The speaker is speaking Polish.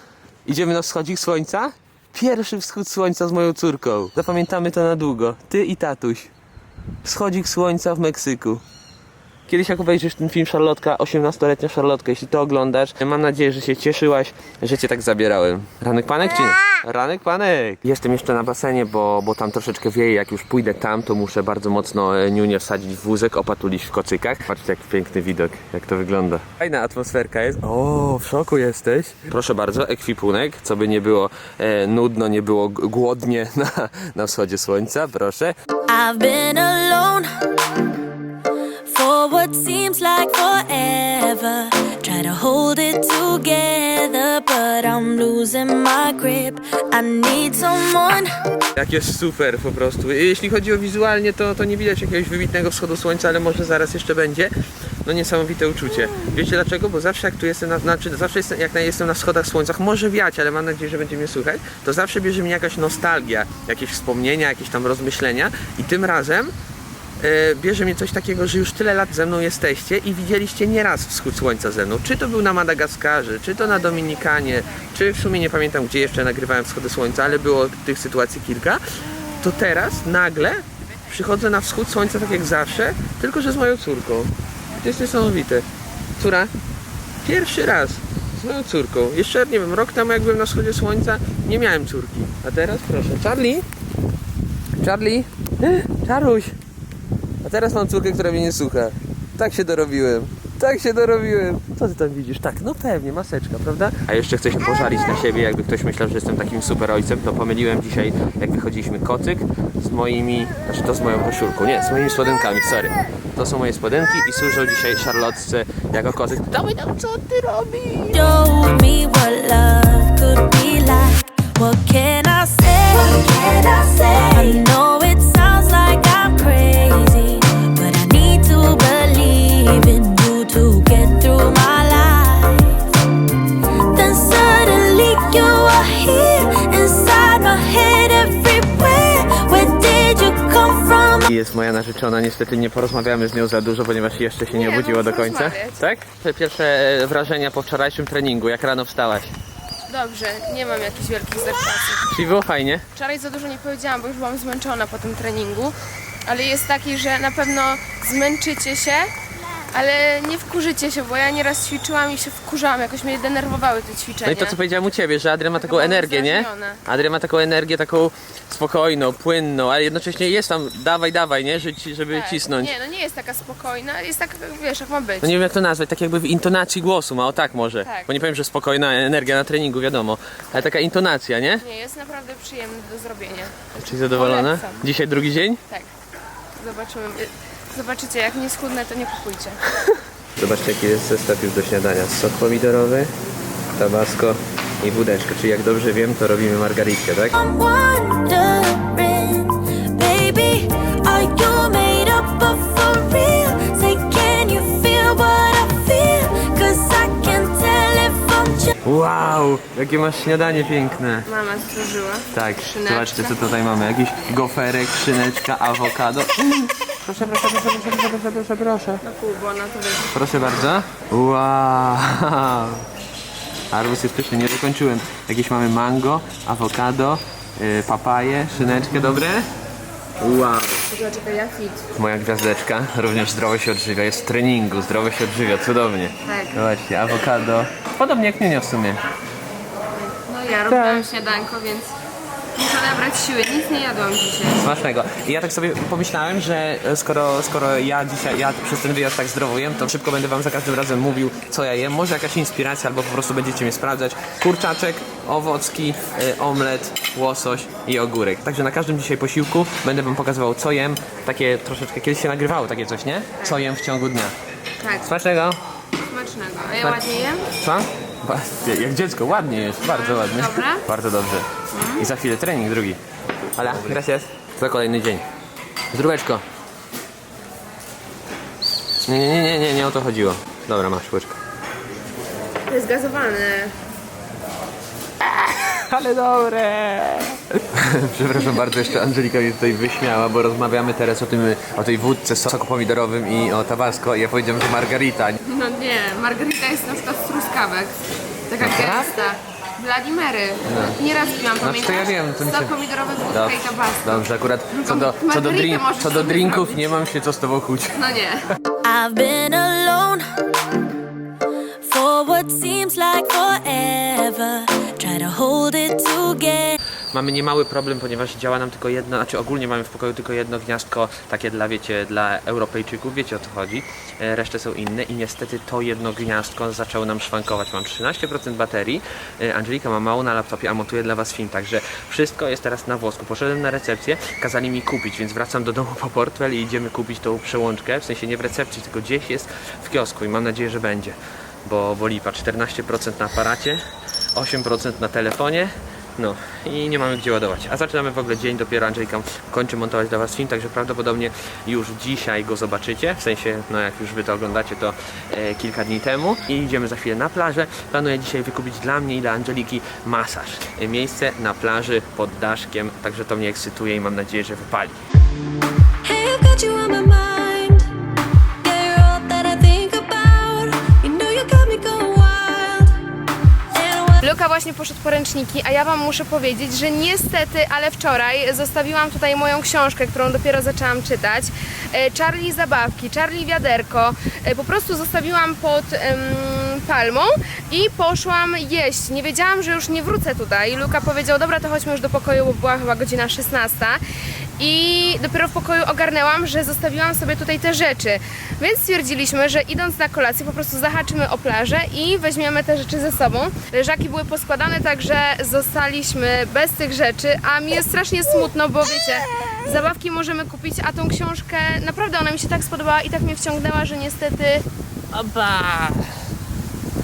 Idziemy na wschodzik słońca? Pierwszy wschód słońca z moją córką. Zapamiętamy to na długo. Ty i tatuś. Wschodzik słońca w Meksyku. Kiedyś jak obejrzysz ten film Charlotka, 18-letnia Charlotka, jeśli to oglądasz, mam nadzieję, że się cieszyłaś, że cię tak zabierałem. Ranek panek czy nie? Ranek panek! Jestem jeszcze na basenie, bo, bo tam troszeczkę wieje. Jak już pójdę tam, to muszę bardzo mocno e, Niunię wsadzić w wózek, opatulić w kocykach. Patrzcie, jaki piękny widok, jak to wygląda. Fajna atmosferka jest. O, w szoku jesteś. Proszę bardzo, ekwipunek, co by nie było e, nudno, nie było głodnie na, na wschodzie słońca, proszę. I've been alone what seems like forever. Try to hold it together, but I'm losing my grip. I need someone. Jak jest super po prostu. Jeśli chodzi o wizualnie, to, to nie widać jakiegoś wybitnego wschodu słońca, ale może zaraz jeszcze będzie. No niesamowite uczucie. Wiecie dlaczego? Bo zawsze jak tu jestem, na, znaczy zawsze jestem, jak jestem na wschodach słońcach, może wiać, ale mam nadzieję, że będzie mnie słychać, to zawsze bierze mnie jakaś nostalgia, jakieś wspomnienia, jakieś tam rozmyślenia i tym razem bierze mnie coś takiego, że już tyle lat ze mną jesteście i widzieliście nieraz wschód słońca ze mną. Czy to był na Madagaskarze, czy to na Dominikanie, czy w sumie nie pamiętam, gdzie jeszcze nagrywałem wschody słońca, ale było tych sytuacji kilka. To teraz nagle przychodzę na wschód słońca tak jak zawsze, tylko że z moją córką. To jest niesamowite. Córa, pierwszy raz z moją córką. Jeszcze, nie wiem, rok temu jak byłem na wschodzie słońca, nie miałem córki. A teraz proszę. Charlie? Charlie? Czaruś! Teraz mam córkę, która mnie nie słucha. Tak się dorobiłem. Tak się dorobiłem. Co ty tam widzisz? Tak, no pewnie, maseczka, prawda? A jeszcze chcę się pożalić na siebie, jakby ktoś myślał, że jestem takim super ojcem, to pomyliłem dzisiaj, jak wychodziliśmy kocyk z moimi, znaczy to z moją koszulką, nie, z moimi spodenkami, sorry. To są moje spodenki i służą dzisiaj Charlotce jako kocyk. Dawaj tam, co ty robisz? Show me what love could be like. What can I say? What can I say? I know it sounds like believe in you to get through my life. Then suddenly you are here inside my head everywhere. Where did you come from? Jest moja narzeczona, niestety nie porozmawiamy z nią za dużo, ponieważ jeszcze się nie, Nie, obudziła do końca. rozmawiać. Tak? Te pierwsze e, wrażenia po wczorajszym treningu, jak rano wstałaś. Dobrze, nie mam jakichś wielkich zakwasów. Czyli było fajnie? Wczoraj za dużo nie powiedziałam, bo już byłam zmęczona po tym treningu, ale jest taki, że na pewno zmęczycie się, ale nie wkurzycie się, bo ja nieraz ćwiczyłam i się wkurzałam, jakoś mnie denerwowały te ćwiczenia. No i to co powiedziałem u ciebie, że Adrian ma taką byłam energię, nie? rozdrażniona. Adrian ma taką energię taką spokojną, płynną, ale jednocześnie jest tam dawaj, dawaj, nie? Że ci- żeby Tak, cisnąć. Nie, no nie jest taka spokojna, jest tak, wiesz, jak ma być. No nie wiem jak to nazwać, tak jakby w intonacji głosu ma, o tak może. Tak. Bo nie powiem, że spokojna energia na treningu, wiadomo. Ale taka intonacja, nie? Nie, jest naprawdę przyjemny do zrobienia. Czyli zadowolona? Polecam. Dzisiaj drugi dzień? Tak, zobaczymy. Zobaczycie, jak nie schudnę, to nie kupujcie. Zobaczcie jaki jest zestaw już do śniadania. Sok pomidorowy, tabasco i wódeczka. Czyli jak dobrze wiem, to robimy margaritkę, tak? Wow, jakie masz śniadanie piękne. Mama stworzyła. Tak, Szyneczka. zobaczcie co tutaj mamy. Jakiś goferek, szyneczka, awokado. Proszę, proszę, proszę, proszę, proszę, proszę, proszę, proszę. Na pół, bo ona to wie. Proszę bardzo. Wow. Arbus jest pyszny, nie dokończyłem. Jakieś mamy mango, awokado, yy, papaję, szyneczkę, dobre? Wow. Zobacz, jaka ja fit. Moja gwiazdeczka również zdrowo się odżywia, jest w treningu, zdrowo się odżywia, cudownie. Tak. No właśnie, awokado. Podobnie jak Niunia w sumie. No ja robiłam śniadanko, więc muszę nabrać siły. Nic nie jadłam dzisiaj. Smacznego. I ja tak sobie pomyślałem, że skoro, skoro ja dzisiaj, ja przez ten wyjazd tak zdrowo jem, to szybko będę wam za każdym razem mówił, co ja jem. Może jakaś inspiracja, albo po prostu będziecie mnie sprawdzać. Kurczaczek, owocki, y, omlet, łosoś i ogórek. Także na każdym dzisiaj posiłku będę wam pokazywał, co jem. Takie troszeczkę, kiedyś się nagrywało takie coś, nie? Co jem w ciągu dnia. Tak, Smacznego. smacznego. A ja ładnie jem? Co? Jak dziecko, ładnie jest, bardzo ładnie. Dobre? Bardzo dobrze. I za chwilę trening drugi. Hola, gracias. Za kolejny dzień. Zdróweczko. Nie, nie, nie, nie, nie, nie o to chodziło. Dobra, masz łyczkę. To jest gazowane. Ale dobre! Przepraszam bardzo, jeszcze Angelika mnie tutaj wyśmiała, bo rozmawiamy teraz o, tym, o tej wódce z soku pomidorowym i o tabasco i ja powiedziałem, że margarita. No nie, margarita jest na przykład z truskawek. Taka gęsta. Vladimiry. Nieraz piłam, Znaczy, pamiętasz? to ja wiem, to mi się- pomidorowy, wódka Dobrze, i tabasco. dobrze akurat co do, co do, drink, co do drinków zrobić. nie mam się co z tobą kłócić. No nie. I've been alone for what seems like forever. Mamy niemały problem, ponieważ działa nam tylko jedno, znaczy ogólnie mamy w pokoju tylko jedno gniazdko, takie dla, wiecie, dla Europejczyków, wiecie o co chodzi. E, Resztę są inne i niestety to jedno gniazdko zaczęło nam szwankować. Mam 13% baterii, e, Angelika ma mało na laptopie, a montuję dla Was film, także wszystko jest teraz na włosku. Poszedłem na recepcję, kazali mi kupić, więc wracam do domu po portfel i idziemy kupić tą przełączkę, w sensie nie w recepcji, tylko gdzieś jest w kiosku i mam nadzieję, że będzie, bo, bo lipa, 14% na aparacie, 8% na telefonie, no i nie mamy gdzie ładować. A zaczynamy w ogóle dzień, dopiero Andrzejka kończy montować dla Was film, także prawdopodobnie już dzisiaj go zobaczycie. W sensie, no jak już Wy to oglądacie, to e, kilka dni temu. I idziemy za chwilę na plażę. Planuję dzisiaj wykupić dla mnie i dla Angeliki masaż. E, miejsce na plaży pod daszkiem, także to mnie ekscytuje i mam nadzieję, że wypali. Hey, właśnie poszedł po ręczniki, a ja Wam muszę powiedzieć, że niestety, ale wczoraj zostawiłam tutaj moją książkę, którą dopiero zaczęłam czytać. E, Charlie Zabawki, Charlie Wiaderko. E, Po prostu zostawiłam pod em, palmą i poszłam jeść. Nie wiedziałam, że już nie wrócę tutaj. Luka powiedział, dobra, to chodźmy już do pokoju, bo była chyba godzina 16. I dopiero w pokoju ogarnęłam, że zostawiłam sobie tutaj te rzeczy. Więc stwierdziliśmy, że idąc na kolację po prostu zahaczymy o plażę i weźmiemy te rzeczy ze sobą. Leżaki były poskładane, także zostaliśmy bez tych rzeczy, a mi jest strasznie smutno, bo wiecie, zabawki możemy kupić, a tą książkę naprawdę ona mi się tak spodobała i tak mnie wciągnęła, że niestety Oba!